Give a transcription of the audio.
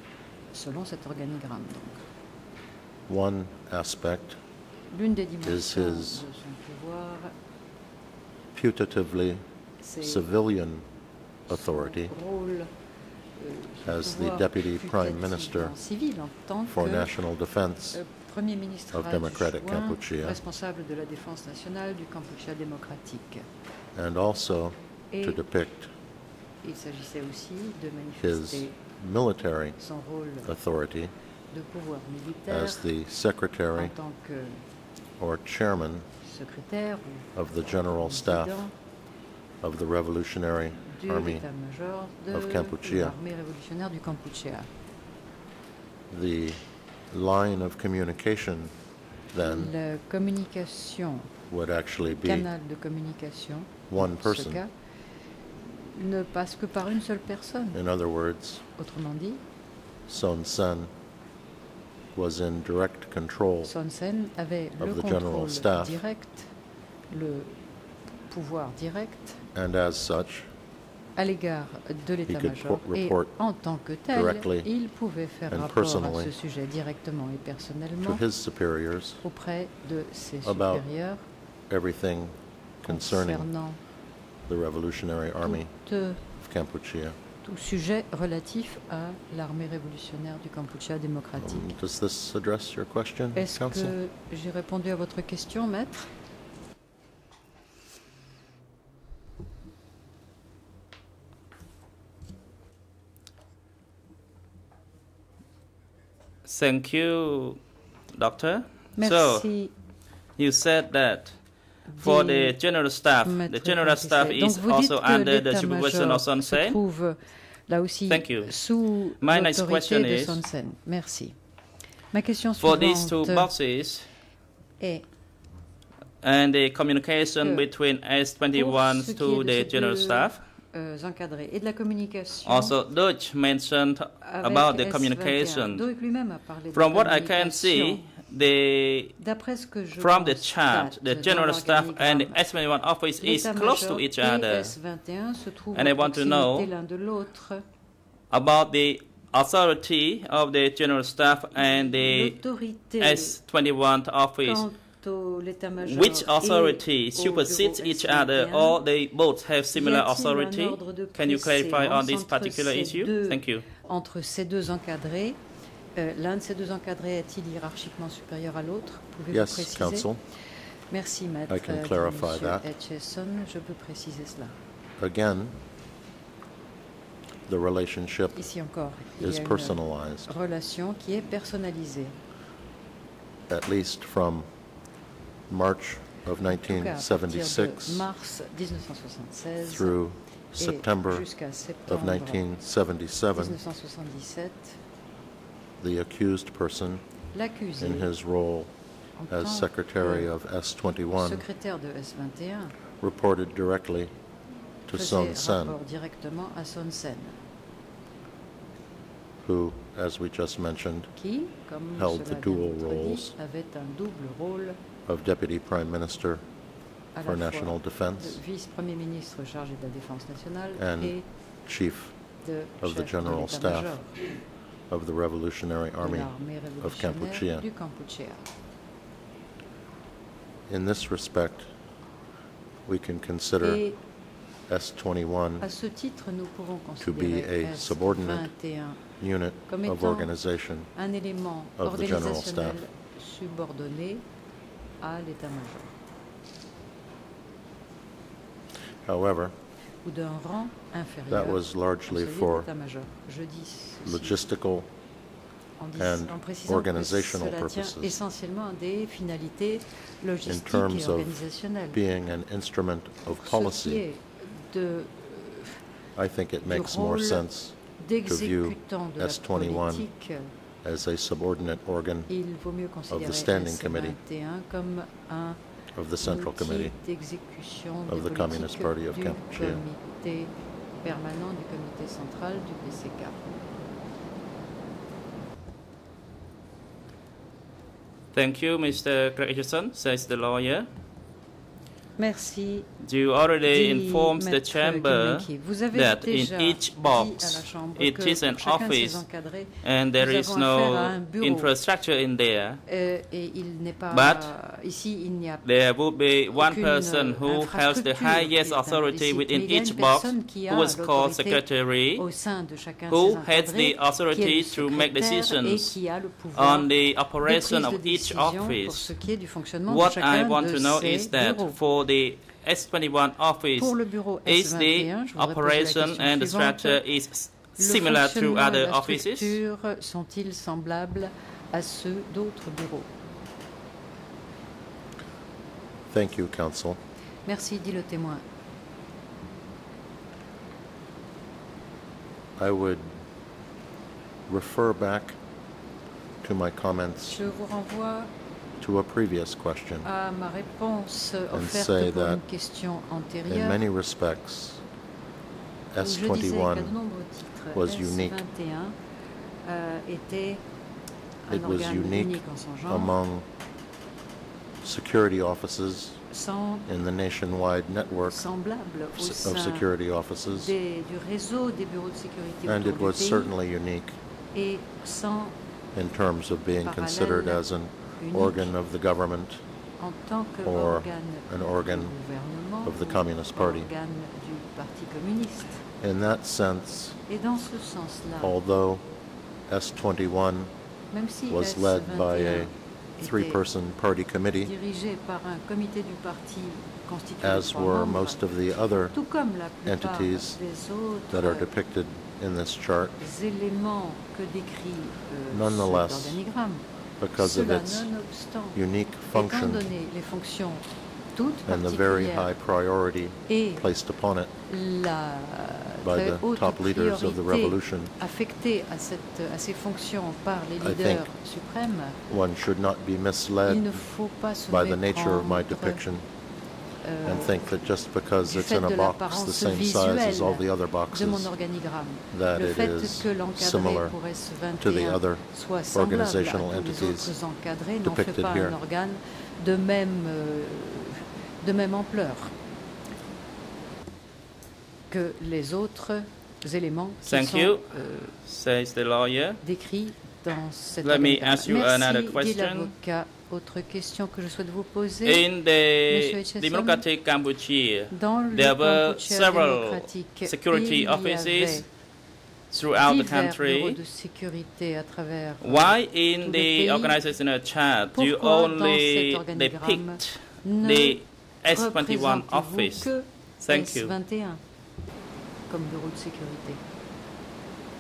selon cet organigramme. donc. One aspect L'une des dimensions de his- son pouvoir, putatively c'est civilian authority son rôle, euh, son as the pouvoir Deputy Prime putativement Minister civil en tant for que national defense euh, Premier ministre of Democratic adjoint, Kampuchea. responsable de la défense nationale du Kampuchea démocratique. and also to depict il s'agissait aussi de his manifester military son rôle authority de pouvoir militaire as the en secretary tant que or chairman secrétaire ou of the general staff président of the Revolutionary Army de of Kampuchea. l'armée révolutionnaire du Kampuchea. The line of communication then La communication, would actually be canal de communication, one dans ce person. cas, ne passe que par une seule personne. In other words, Autrement dit, Son Sen was in direct control Son Sen avait of le the general contrôle staff. direct, le pouvoir direct and as such à l'égard de l'état-major et report en tant que tel, directly il pouvait faire and rapport à personally ce sujet directement et to personnellement his superiors auprès de ses about supérieurs everything concerning concernant the Revolutionary Army tout, of Kampuchea. tout sujet relatif à l'armée révolutionnaire du Kampuchea démocratique. Um, Does this address your question, Est-ce que j'ai répondu à votre question, maître? Thank you, doctor. So, Merci. you said that for the general staff, the general staff is Donc vous dites also under the supervision of Son Sen. là aussi Thank you. sous My next question de is, Son Sen. Merci. Ma question For these two boxes est and the communication between S21 qui to the general staff, euh, encadrés et de la communication also Dutch mentioned about the S21. communication. Doig lui-même a parlé de From what I can see, the ce que je from the chart, the general staff and the S21 office is close to each other. S21 se trouvent And I want to know l'un de l'autre. about the authority of the general staff and the S21 office. quant au l'état-major Which authority supersedes each other, or they both have similar y a-t-il un authority? Can you clarify on this particular issue? Thank you. Euh, L'un de ces deux encadrés est-il hiérarchiquement supérieur à l'autre? Pouvez-vous Yes, préciser? Counsel. Merci, maître. I can Euh, clarify that. Etchison, je peux préciser cela. Again, the relationship Ici encore, il y is a une personalized, relation qui est personnalisée. at least from March of En tout cas, à partir de 1976 mars 1976 through September of septembre 1977, 1977, the accused person l'accusé, in his role en as tant secretary que of S21 secrétaire de S21, reported directly to faisait Sen, rapport directement à Son Sen, who, as we just mentioned, qui, comme held cela the vient dual d'être dit, roles avait un double rôle of Deputy Prime Minister à for la National fois Defense de vice-premier ministre chargé de la défense nationale and et Chief de of the chef de General Staff. l'état-major of the Revolutionary Army of Kampuchea. In this respect, we can consider S-21 to be a subordinate unit of organization of the General Staff. However, ou d'un rang that was largely for. Je dis logistical en, dis- and en précisant que organizational cela tient purposes. essentiellement à des finalités in logistiques terms et of organisationnelles. being an instrument of ce qui policy, est de euh, I think it makes more rôle sense to view d'exécutant de la S-21 politique, as a subordinate organ il vaut mieux considérer Standing Committee S-21 comme un of the Central Committee of the Communist Party of Kampuchea. Thank you, Mr. Greg Richardson, says the lawyer. Merci. You already inform the chamber that in each box it is an office and there is no infrastructure in there. But there would be one person who has the highest authority within each box, who is called secretary, who has the authority to make decisions on the operation of each office. What I want to know is that for for the S21 office, Pour le bureau is the S21, je voudrais poser la operation and the structure is similar to other offices? sont-ils semblables à ceux d'autres bureaux? Thank you, Counsel. Merci, dit le témoin. I would refer back to my comments Je vous renvoie to a previous question. à ma réponse And offerte say pour that une question In antérieure. many respects, où je disais qu'à S21 nombreux titres, was unique. S21 euh, était un It was organe unique unique en son genre, among security offices sans in the nationwide network semblable au s- sein of security offices, des- du réseau des bureaux de sécurité and autour it du was pays certainly unique et sans in terms of being considered as an organ of the government or an organ of the Communist Party. In that sense, although S21 was led by a three-person party committee, as were most of the other entities that are depicted in this chart. Nonetheless, because of its unique function donné les fonctions toutes and the very high priority placed upon it by the top leaders of the revolution, affectée à, cette, à ces fonctions par les I leaders think suprêmes, one should not be misled ne faut pas se by the nature of my depiction and think that just because it's in a de box the same size as all the other de boxes, mon organigramme. that le it is similar to the S21 other organizational les entities depicted here. de même, euh, de même ampleur que les autres éléments qui Thank sont you, euh, says the lawyer. décrits dans cette Let me organigramme. ask you Merci, another dit question. Autre question que je souhaite vous poser. In the democratic Cambodia, dans le there were several security il y offices avait throughout the country. de sécurité à travers Why tout in le the pays? organizational chart do you Pourquoi dans only depict the S21 représentez-vous office? que Thank you. S21 comme bureau de sécurité?